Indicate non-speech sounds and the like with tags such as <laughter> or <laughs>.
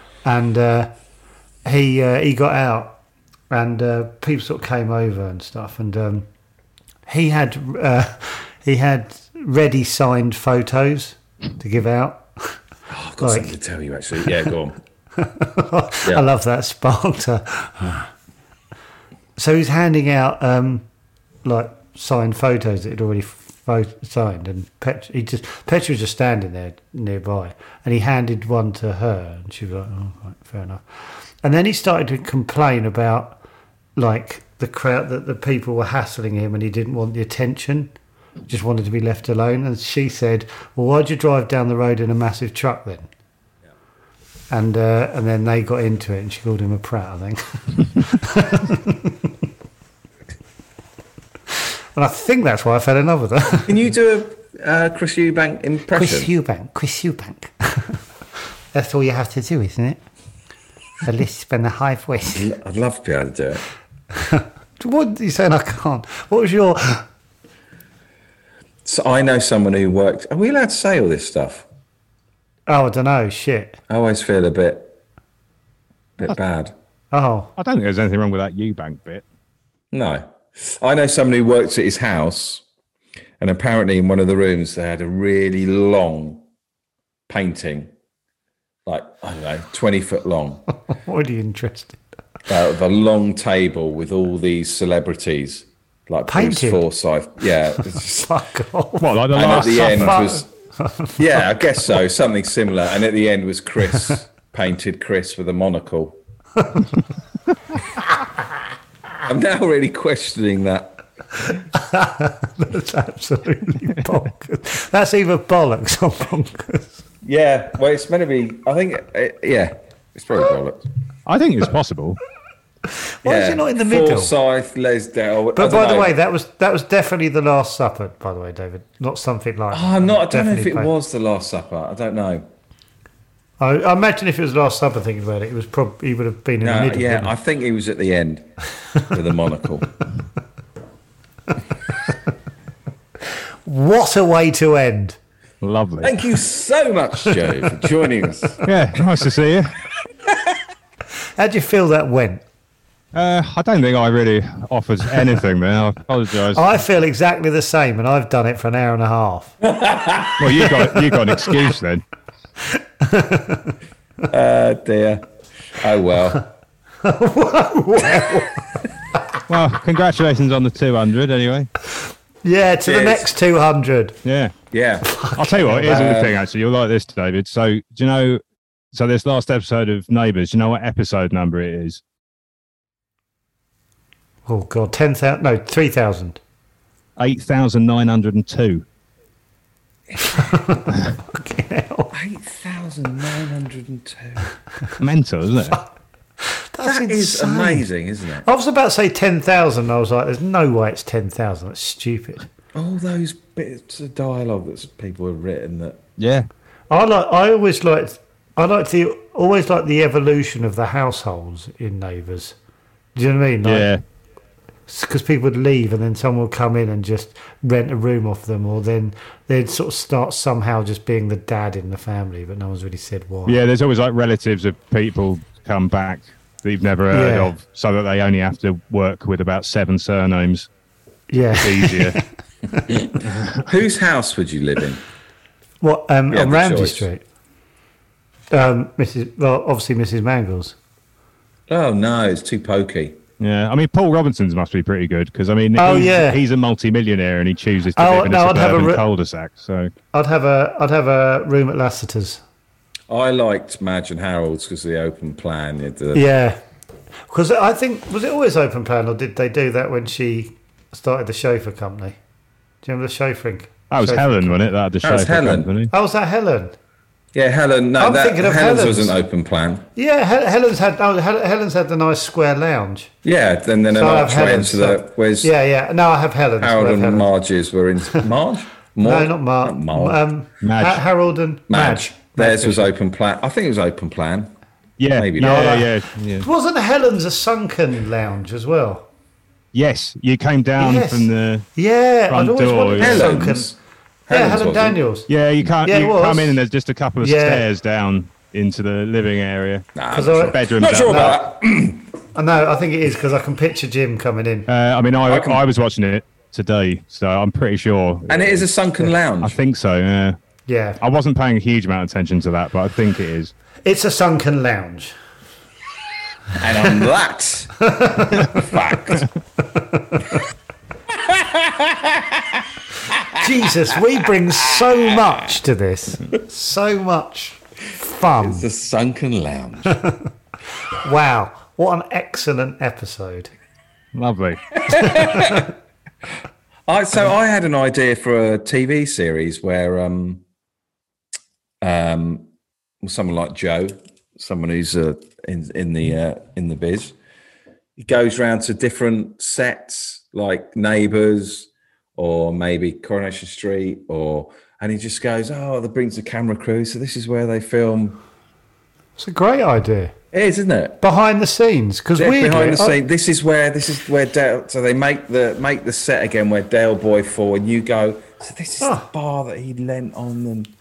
and uh, he uh, he got out, and uh, people sort of came over and stuff, and um, he had uh, <laughs> he had ready signed photos to give out. I've got something to tell you actually. Yeah, go on. Yeah. I love that sparkler. so he's handing out um, like signed photos that he'd already pho- signed, and Pet- he just Petra was just standing there nearby, and he handed one to her, and she was like, "Oh, right, fair enough." And then he started to complain about like the crowd that the people were hassling him, and he didn't want the attention. Just wanted to be left alone, and she said, "Well, why'd you drive down the road in a massive truck then?" and uh, and then they got into it, and she called him a prat, I think. <laughs> and I think that's why I fell in love with her. Can you do a uh, Chris Eubank impression? <laughs> Chris Eubank, Chris Eubank. that's all you have to do, isn't it? A lisp and a high voice. I'd love to be able to do it. What are you saying? I can't. What was your? oh, So I know someone who worked. Are we allowed to say all this stuff? Oh, I don't know. Shit. I always feel a bit, bit bad. Oh, I don't think there's anything wrong with that Eubank bit. No. I know someone who worked at his house, and apparently in one of the rooms they had a really long painting, like, I don't know, 20 foot long, already interested. about the long table with all these celebrities, like Painted? Bruce Forsyth. Yeah. it's <laughs> just- Fuck off. What, like the and at last? the end fuck. <laughs> was, yeah, I guess so, something similar. And at the end <laughs> was Chris, painted Chris with a monocle. I'm now really questioning that. That's absolutely <laughs> bonkers. That's either bollocks or bonkers. Yeah, well, it's meant to be. I think, uh, yeah, it's probably bollocks. I think it's possible. Why yeah. is it not in the middle? Forsyth, Lesdell. But by the way, that was that was definitely the Last Supper. By the way, David, not something like. oh, I'm not. I don't know if Definitely it played- was the Last Supper. I don't know. I, I imagine if it was Last Supper, thinking about it, it was probably he would have been in the No, middle. yeah, wouldn't I think he was at <laughs> the end with a monocle. he? What a way to end! Lovely. Thank you so much, Joe, for joining <laughs> us. Yeah, nice to see you. How do you feel that went? Uh, I don't think I really <laughs> offered anything there. I apologise. I feel exactly the same, and I've done it for an hour and a half. Well, you got you got an excuse then. Oh dear. Oh well. Well, congratulations on the 200 anyway. Yeah, to the Cheers. next two hundred. Yeah. Yeah. I'll tell you what, here's the thing actually. You'll like this, David. So, do you know? So, this last episode of Neighbours, do you know what episode number it is? Oh god, ten thousand? No, three thousand. 8,902. Eight thousand nine hundred and two. Mental, isn't it? That's That is insane. amazing, isn't it? I was about to say ten thousand. I was like, "There's no way it's ten thousand. That's stupid." All those bits of dialogue that people have written that Yeah. I like. I always liked. I like the always like the evolution of the households in Neighbours. Do you know what I mean? Like, Yeah. Because people would leave and then someone would come in and just rent a room off them, or then they'd sort of start somehow just being the dad in the family, but no one's really said why. Yeah, there's always like relatives of people come back that you've never heard Yeah. of, so that they only have to work with about seven surnames. Yeah. Easier. Whose house would you live in? What? Um, Yeah, on the Ramsey choice. Street. Um, Mrs. Well, obviously Mrs. Mangles. Oh no, it's too pokey. Yeah, I mean Paul Robinson's must be pretty good because I mean, Oh, he's, yeah. he's a multimillionaire and he chooses to Oh, live in no, a I'd have a suburban re- cul-de-sac. So I'd have a I'd have a room at Lassiter's. I liked Madge and Harold's because of the open plan. It, uh, Yeah, because I think was it always open plan, or did they do that when she started the chauffeur company? Do you remember the chauffeuring? that was chauffeur- Helen, wasn't Oh, it? That had the That was chauffeur Helen. company. Oh, was that Helen? Yeah, Helen. No, I'm that, thinking of Helen's, Helen's. was an open plan. Yeah, Hel- Helen's had oh, Hel- Helen's had the nice square lounge. Yeah, and then an So I have archway Helen's, into the. so- Where's Yeah, yeah. No, I have Helen's. Harold I have and Helen's. Marge's were in. <laughs> Marge? No, not Mark. Marge. Um, Madge. Ha- Harold and Madge. Madge. Theirs was open plan. I think it was open plan. Yeah, Maybe yeah, not. yeah, yeah, yeah. Wasn't Helen's a sunken lounge as well? Yes, you came down Yes. from the. Yeah, Front I'd always door, wanted yeah. a sunken. Helen's. yeah, Helen's Helen wasn't. Daniels. Yeah, you can't. Yeah, it you was. come in and there's just a couple of Yeah. stairs down into the living area. Nah, 'Cause not I- sure. Bedroom. Not down sure there. about that. I know. I think it is because I can picture Jim coming in. Uh, I mean, I, I I, can- was watching it today, so I'm pretty sure. And it is a sunken I lounge. think so. Yeah, Yeah, I wasn't paying a huge amount of attention to that, but I think it is. it's a sunken lounge. And on that <laughs> fact, Jesus, we bring so much to this. So much fun. the sunken lounge. Wow. What an excellent episode. Lovely. I, so I had an idea for a TV series where um, um, someone like Joe, someone who's uh, in in the uh, in the biz, he goes round to different sets like Neighbours or maybe Coronation Street, or and he just goes, oh, that brings the camera crew. So this is where they film. It's a great idea. It is, isn't it? Behind the scenes, because Yeah, we Oh, behind the scene. This is where this is where Dale. So they make the make the set again where Dale Boy Four and you go. So this is the Oh. bar that he lent on and